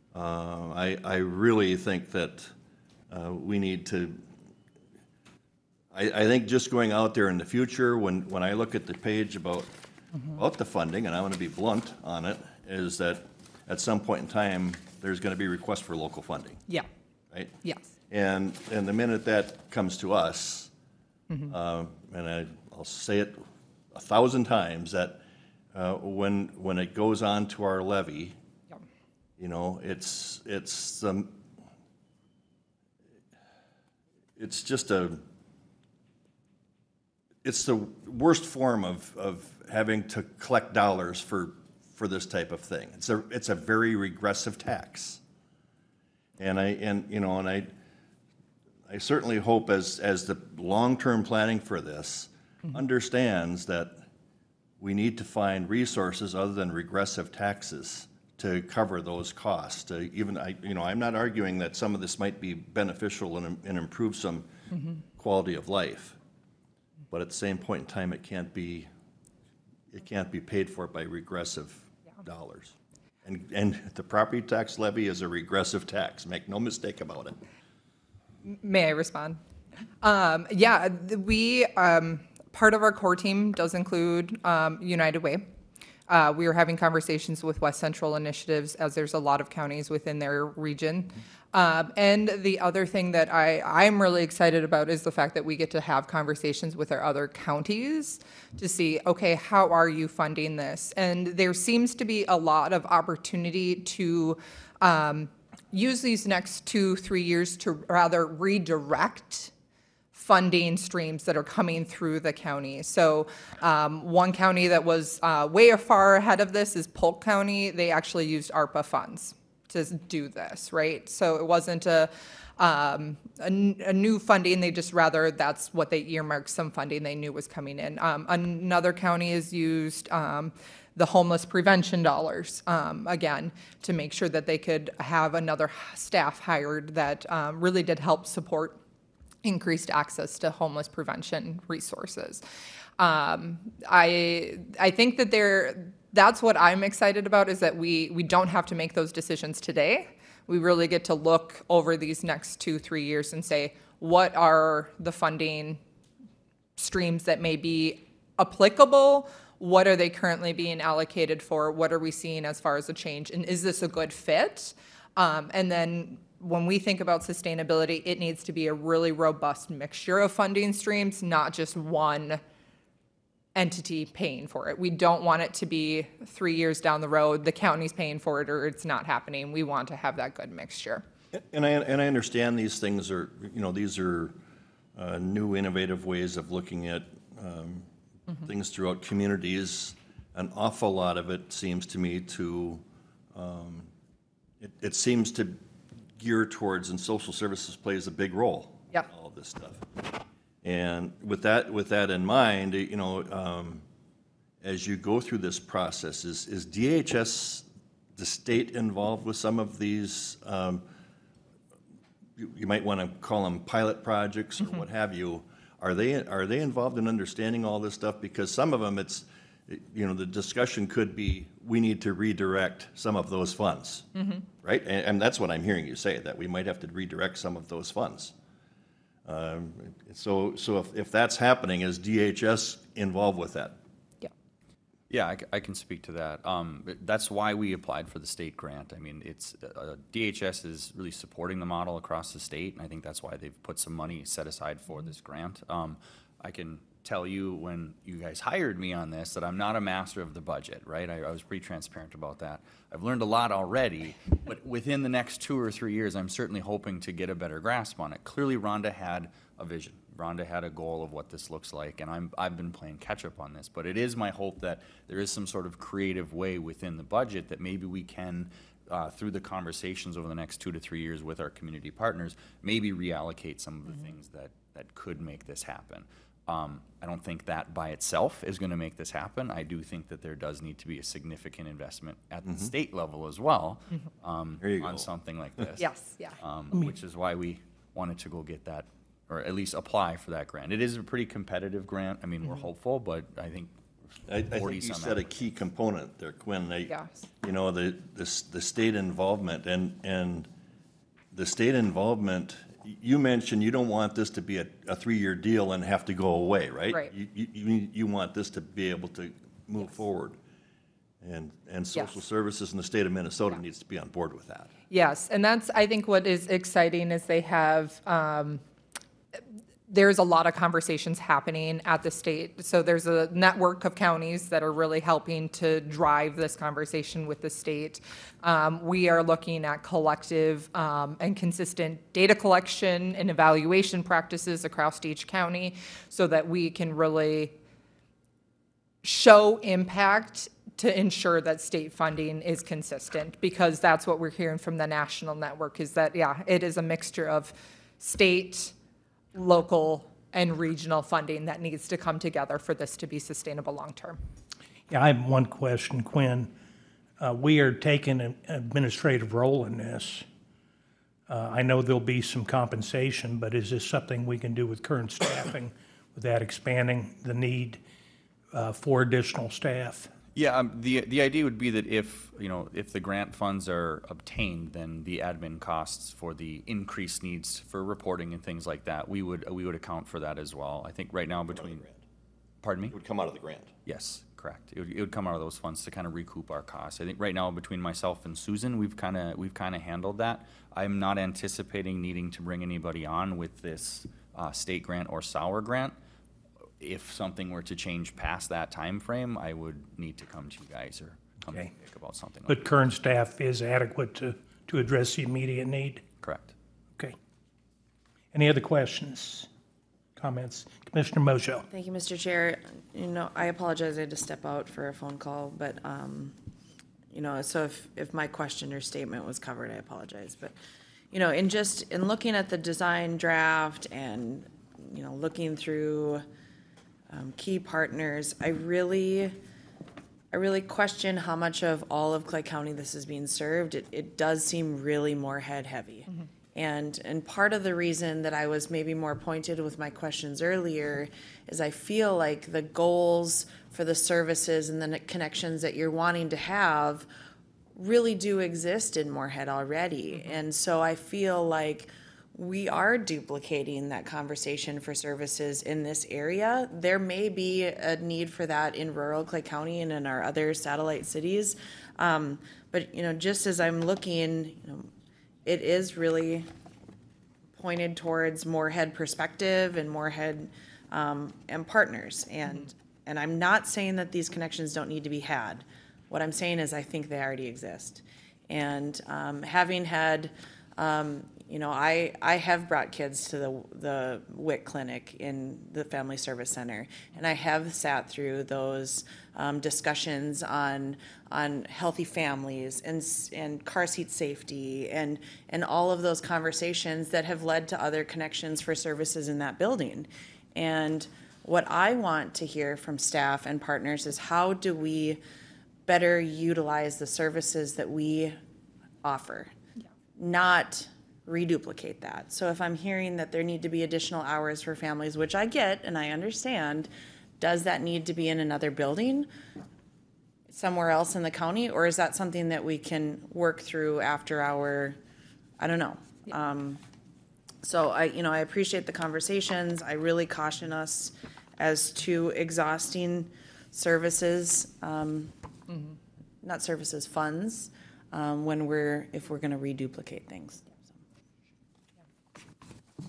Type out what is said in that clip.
Uh, I, I really think that uh, we need to I, I think just going out there in the future, when, when I look at the page about, about the funding, and I want to be blunt on it, is that at some point in time, there's going to be requests for local funding, Yeah, right? yes. And, and the minute that comes to us, uh, and I, I'll say it a thousand times, that uh, when, when it goes on to our levy, Yep. you know, it's, it's, um, it's just a, it's the worst form of, of having to collect dollars for, for this type of thing. It's a, it's a very regressive tax. And I, and, you know, and I, I certainly hope as, as the long-term planning for this mm-hmm. understands that we need to find resources other than regressive taxes to cover those costs, to even, I, you know, I'm not arguing that some of this might be beneficial and, and improve some mm-hmm. quality of life. But at the same point in time, it can't be, it can't be paid for by regressive dollars. And, and the property tax levy is a regressive tax, make no mistake about it. May I respond? Um, yeah, we, um, part of our core team does include, um, United Way. Uh, we are having conversations with West Central Initiatives as there's a lot of counties within their region. Um, and the other thing that I, I'm really excited about is the fact that we get to have conversations with our other counties to see, okay, how are you funding this? And there seems to be a lot of opportunity to, um, use these next two, three years to rather redirect funding streams that are coming through the county. So um, one county that was uh, way far ahead of this is Polk County. They actually used ARPA funds to do this, right? So it wasn't a, um, a, a new funding. They just rather that's what they earmarked some funding they knew was coming in. Um, another county has used um, the homeless prevention dollars um, again to make sure that they could have another staff hired that um, really did help support increased access to homeless prevention resources. Um, I I think that there that's what I'm excited about is that we we don't have to make those decisions today. We really get to look over these next two three years and say what are the funding streams that may be applicable? What are they currently being allocated for? What are we seeing as far as a change? And is this a good fit? Um, and then when we think about sustainability, it needs to be a really robust mixture of funding streams, not just one entity paying for it. We don't want it to be three years down the road, the county's paying for it or it's not happening. We want to have that good mixture. And I, and I understand these things are, you know, these are uh, new innovative ways of looking at um, things throughout communities. An awful lot of it seems to me to, um, it, it seems to gear towards, and social services plays a big role. in All of this stuff. And with that, with that in mind, you know, um, as you go through this process, is, is DHS, the state involved with some of these, um, you you might want to call them pilot projects or what have you. Are they, are they involved in understanding all this stuff? Because some of them, it's, you know, the discussion could be, we need to redirect some of those funds. Right? And, and that's what I'm hearing you say, that we might have to redirect some of those funds. Um, So, so if, if that's happening, is DHS involved with that? Yeah. Yeah, I, c- I can speak to that. Um, but that's why we applied for the state grant. I mean, it's, uh, DHS is really supporting the model across the state, and I think that's why they've put some money set aside for this grant. Um, I can tell you when you guys hired me on this that I'm not a master of the budget, right? I, I was pretty transparent about that. I've learned a lot already, but within the next two or three years, I'm certainly hoping to get a better grasp on it. Clearly, Rhonda had a vision. Rhonda had a goal of what this looks like, and I'm, I've been playing catch-up on this, but it is my hope that there is some sort of creative way within the budget that maybe we can, uh, through the conversations over the next two to three years with our community partners, maybe reallocate some of the things that, that could make this happen. Um, I don't think that by itself is gonna make this happen. I do think that there does need to be a significant investment at the state level as well, um, There you on go. something like this. Yes, yeah. Um, which is why we wanted to go get that, or at least apply for that grant. It is a pretty competitive grant. I mean, we're hopeful, but I think I, I think 40 you some said a key component there, Quinn. They- Yes. You know, the, the, s- the state involvement and, and the state involvement, y- you mentioned you don't want this to be a, a three-year deal and have to go away, right? Right. You, you, you, you want this to be able to move forward. And, and social Yes. services in the state of Minnesota needs to be on board with that. Yes, and that's, I think what is exciting is they have, um, there's a lot of conversations happening at the state. So there's a network of counties that are really helping to drive this conversation with the state. Um, we are looking at collective um, and consistent data collection and evaluation practices across each county so that we can really show impact to ensure that state funding is consistent, because that's what we're hearing from the national network, is that, yeah, it is a mixture of state, local, and regional funding that needs to come together for this to be sustainable long-term. Yeah, I have one question, Quinn. Uh, We are taking an administrative role in this. Uh, I know there'll be some compensation, but is this something we can do with current staffing without expanding the need uh, for additional staff? Yeah, um, the, the idea would be that if, you know, if the grant funds are obtained, then the admin costs for the increased needs for reporting and things like that, we would, we would account for that as well. I think right now between, pardon me? It would come out of the grant. Yes, correct. It would, it would come out of those funds to kind of recoup our costs. I think right now, between myself and Susan, we've kind of, we've kind of handled that. I'm not anticipating needing to bring anybody on with this, uh, state grant or Sauer grant. If something were to change past that time frame, I would need to come to you guys or come to Okay. Vic about something like But current staff is adequate to, to address the immediate need? Correct. Okay. Any other questions, comments? Commissioner Mongeau? Thank you, Mr. Chair. You know, I apologize, I had to step out for a phone call, but, um, you know, so if, if my question or statement was covered, I apologize. But, you know, in just, in looking at the design draft and, you know, looking through, um, key partners, I really, I really question how much of all of Clay County this is being served. It, it does seem really Moorhead heavy. And, and part of the reason that I was maybe more pointed with my questions earlier is I feel like the goals for the services and the connections that you're wanting to have really do exist in Moorhead already. And so I feel like we are duplicating that conversation for services in this area. There may be a need for that in rural Clay County and in our other satellite cities. Um, but, you know, just as I'm looking, you know, it is really pointed towards Moorhead perspective and Moorhead, um, and partners. And, and I'm not saying that these connections don't need to be had. What I'm saying is I think they already exist. And, um, having had, um, you know, I, I have brought kids to the, the WIC clinic in the Family Service Center. And I have sat through those, um, discussions on, on healthy families and, and car seat safety and, and all of those conversations that have led to other connections for services in that building. And what I want to hear from staff and partners is how do we better utilize the services that we offer? Not reduplicate that. So if I'm hearing that there need to be additional hours for families, which I get and I understand, does that need to be in another building? somewhere else in the county, or is that something that we can work through after our, I don't know. Um, So I, you know, I appreciate the conversations. I really caution us as to exhausting services, um, not services, funds, um, when we're, if we're gonna reduplicate things.